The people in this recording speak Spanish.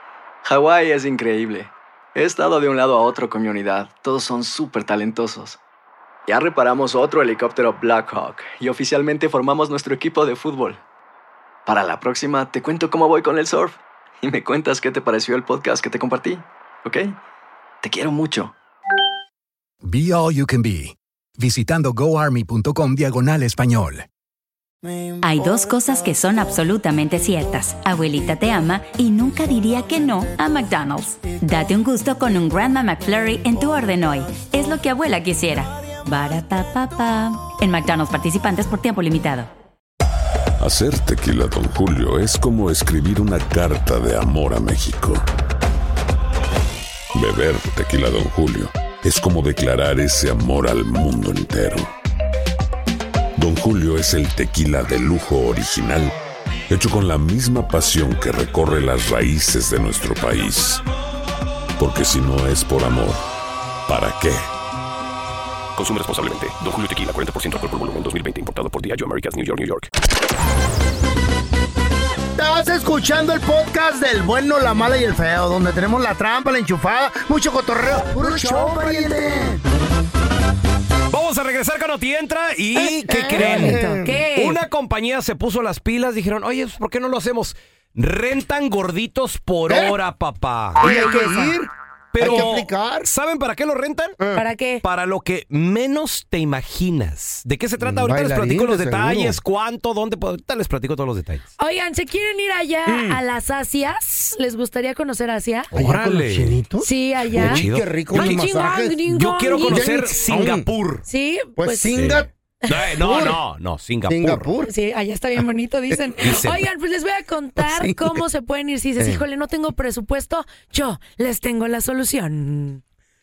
Hawái es increíble. He estado de un lado a otro con mi unidad. Todos son súper talentosos. Ya reparamos otro helicóptero Blackhawk y oficialmente formamos nuestro equipo de fútbol. Para la próxima te cuento cómo voy con el surf y me cuentas qué te pareció el podcast que te compartí, ¿ok? Te quiero mucho. Be All You Can Be, visitando goarmy.com diagonal español. Hay dos cosas que son absolutamente ciertas. Abuelita te ama y nunca diría que no a McDonald's. Date un gusto con un Grandma McFlurry en tu orden hoy. Es lo que abuela quisiera. Baratapapa. En McDonald's participantes por tiempo limitado. Hacer tequila, Don Julio, es como escribir una carta de amor a México. Beber tequila, Don Julio, es como declarar ese amor al mundo entero. Don Julio es el tequila de lujo original, hecho con la misma pasión que recorre las raíces de nuestro país. Porque si no es por amor, ¿para qué? Consume responsablemente. Don Julio Tequila 40% alcohol por volumen 2020 importado por Diageo Americas New York New York. Estás escuchando el podcast del bueno, la mala y el feo, donde tenemos la trampa, la enchufada, mucho cotorreo. ¡Puro show, pariente! Vamos a regresar con Oti Entra y Ah, ¿qué creen? ¿Qué? Una compañía se puso las pilas, dijeron, oye, pues, ¿por qué no lo hacemos? Rentan gorditos por hora, papá. Y hay que ir, Pero, hay que ¿saben para qué lo rentan? ¿Para qué? Para lo que menos te imaginas. ¿De qué se trata? Mm, Ahorita les bailarín, platico los de detalles, seguro. cuánto, dónde. pues, Ahorita les platico todos los detalles. Oigan, ¿se quieren ir allá a las Asias? ¿Les gustaría conocer Asia? ¡Órale! Sí, allá. Qué chido. Qué rico los Ay, chingón, masajes. chingón, Yo quiero chingón. conocer Singapur. Sí, Pues pues Singa- Eh, No, no, no, Singapur. Sí, allá está bien bonito, dicen. Dicen. Oigan, pues les voy a contar cómo se pueden ir. Si dices, Eh. híjole, no tengo presupuesto, yo les tengo la solución.